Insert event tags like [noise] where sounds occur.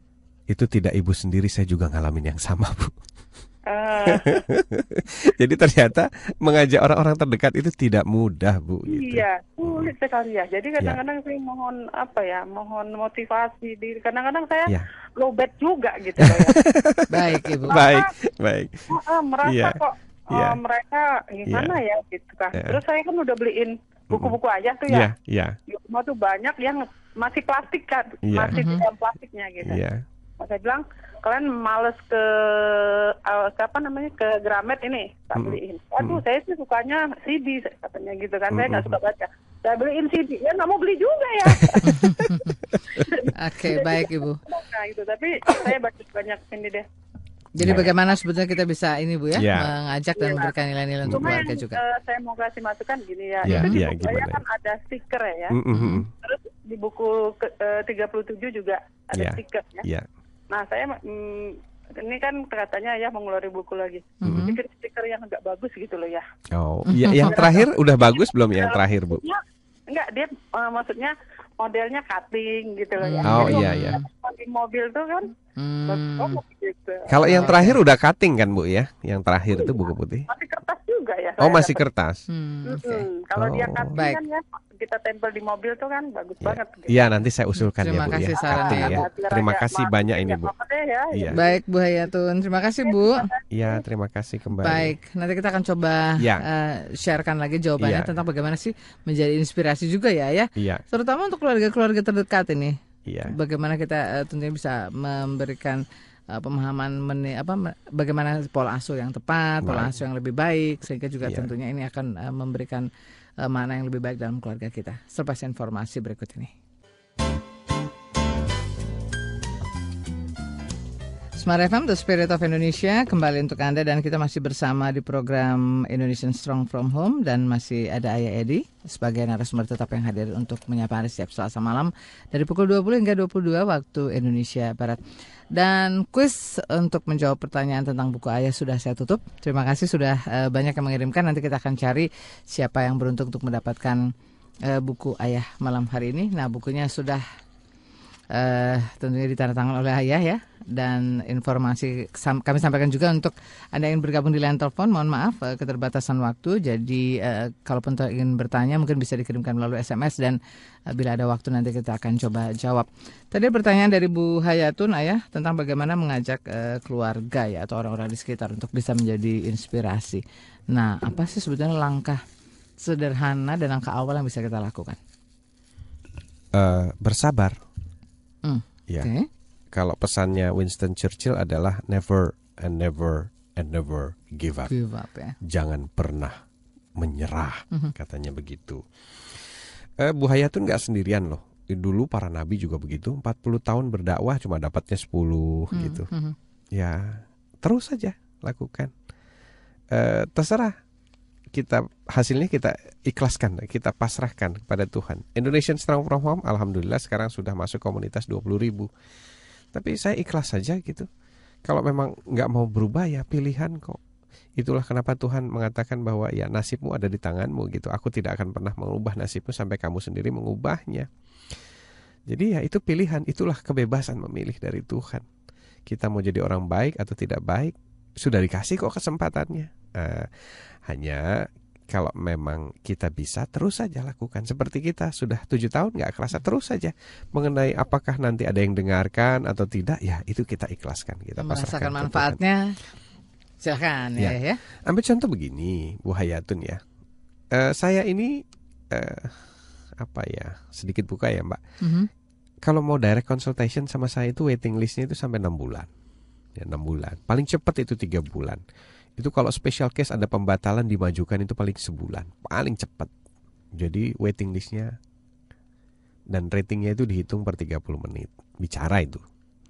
itu tidak ibu sendiri saya juga ngalamin yang sama Bu. Uh. [laughs] Jadi ternyata mengajak orang-orang terdekat itu tidak mudah, Bu. Gitu. Iya, sulit hmm. sekali ya. Jadi kadang-kadang ya. saya mohon apa ya, mohon motivasi. Di kadang-kadang saya ya. lowbat juga gitu ya. [laughs] baik, Ibu. baik, baik. Uh, merasa ya. kok uh, ya. mereka gimana ya, ya gitu kan. Ya. Terus saya kan udah beliin buku-buku aja tuh ya. Iya, iya. Semua tuh banyak yang masih plastik kan, ya. masih mm -hmm. plastiknya gitu. Iya. Saya bilang kalian males ke uh, apa namanya ke Gramet ini tak beliin. Aduh, saya sih sukanya CD katanya gitu kan. Saya nggak suka baca. Saya beliin CD. Ya nggak mau beli juga ya. [laughs] Oke, okay, baik Ibu. Nah, itu tapi saya baca banyak ini deh. Jadi ya. bagaimana sebetulnya kita bisa ini Bu ya, ya. mengajak dan ya. memberikan nilai-nilai untuk keluarga juga. Uh, saya mau kasih masukan gini ya. ya itu ya, di ya, saya kan ada stiker ya. Mm -hmm. Terus di buku ke, uh, 37 juga ada yeah. stiker ya. Yeah. Nah, saya mm, ini kan katanya ya mengeluarkan buku lagi. Mm-hmm. Bikin stiker yang agak bagus gitu loh ya. Oh, iya yang terakhir udah bagus belum yang terakhir, Bu? Enggak, dia uh, maksudnya modelnya cutting gitu loh ya. Oh Jadi iya iya. Cutting mobil tuh kan. Hmm. Oh, gitu. Kalau yang terakhir udah cutting kan Bu ya? Yang terakhir itu buku putih. Masih kertas ya. Oh masih dapat. kertas. Hmm, okay. hmm, Kalau oh. dia cutting Baik. kan ya kita tempel di mobil tuh kan bagus ya. banget. Gitu. Iya nanti saya usulkan Terima ya Bu kasih ya. Sarannya, ya. Terima kasih banyak ini Bu. Ya, ya. Baik Bu Hayatun, terima kasih Bu. Iya terima kasih kembali. Baik, nanti kita akan coba ya. uh, sharekan lagi jawabannya ya. tentang bagaimana sih menjadi inspirasi juga ya ya. Iya. Terutama untuk keluarga-keluarga terdekat ini. Iya. Bagaimana kita uh, tentunya bisa memberikan uh, pemahaman meni, apa bagaimana pola asuh yang tepat, pola asuh yang lebih baik sehingga juga yeah. tentunya ini akan uh, memberikan uh, mana yang lebih baik dalam keluarga kita. Selepas informasi berikut ini. Smart FM, The Spirit of Indonesia, kembali untuk Anda dan kita masih bersama di program Indonesian Strong From Home dan masih ada Ayah Edi sebagai narasumber tetap yang hadir untuk menyapa Anda setiap Selasa malam dari pukul 20 hingga 22 waktu Indonesia Barat. Dan kuis untuk menjawab pertanyaan tentang buku Ayah sudah saya tutup. Terima kasih sudah uh, banyak yang mengirimkan. Nanti kita akan cari siapa yang beruntung untuk mendapatkan uh, buku Ayah malam hari ini. Nah, bukunya sudah uh, tentunya ditandatangan oleh ayah ya. Dan informasi kami sampaikan juga untuk anda yang bergabung di line telepon mohon maaf uh, keterbatasan waktu. Jadi uh, kalau pun ingin bertanya mungkin bisa dikirimkan melalui SMS dan bila ada waktu nanti kita akan coba jawab. Tadi pertanyaan dari Bu Hayatun ayah tentang bagaimana mengajak keluarga ya atau orang-orang di sekitar untuk bisa menjadi inspirasi. Nah apa sih sebetulnya langkah sederhana dan langkah awal yang bisa kita lakukan? Uh, bersabar Hmm. Ya. Okay. Kalau pesannya Winston Churchill adalah never and never and never give up. Give up ya. Jangan pernah menyerah, mm -hmm. katanya begitu. Eh, Bu Hayatun nggak sendirian loh. Dulu para nabi juga begitu. 40 tahun berdakwah cuma dapatnya 10 hmm, gitu. Hmm. Ya, terus saja lakukan. Eh, terserah kita hasilnya kita ikhlaskan, kita pasrahkan kepada Tuhan. Indonesian Strong From Home, alhamdulillah sekarang sudah masuk komunitas 20 ribu. Tapi saya ikhlas saja gitu. Kalau memang nggak mau berubah ya pilihan kok. Itulah kenapa Tuhan mengatakan bahwa ya nasibmu ada di tanganmu gitu. Aku tidak akan pernah mengubah nasibmu sampai kamu sendiri mengubahnya. Jadi ya itu pilihan, itulah kebebasan memilih dari Tuhan. Kita mau jadi orang baik atau tidak baik, sudah dikasih kok kesempatannya. Uh, hanya kalau memang kita bisa terus saja lakukan. Seperti kita sudah tujuh tahun nggak kerasa terus saja. Mengenai apakah nanti ada yang dengarkan atau tidak ya itu kita ikhlaskan kita merasakan manfaatnya. Silakan ya. ya. ya. Ambil contoh begini Bu Hayatun ya. Uh, saya ini uh, apa ya sedikit buka ya Mbak. Mm -hmm. kalau mau direct consultation sama saya itu waiting listnya itu sampai enam bulan. Ya enam bulan. Paling cepat itu tiga bulan itu kalau special case ada pembatalan dimajukan itu paling sebulan paling cepat. Jadi waiting listnya dan ratingnya itu dihitung per 30 menit. Bicara itu.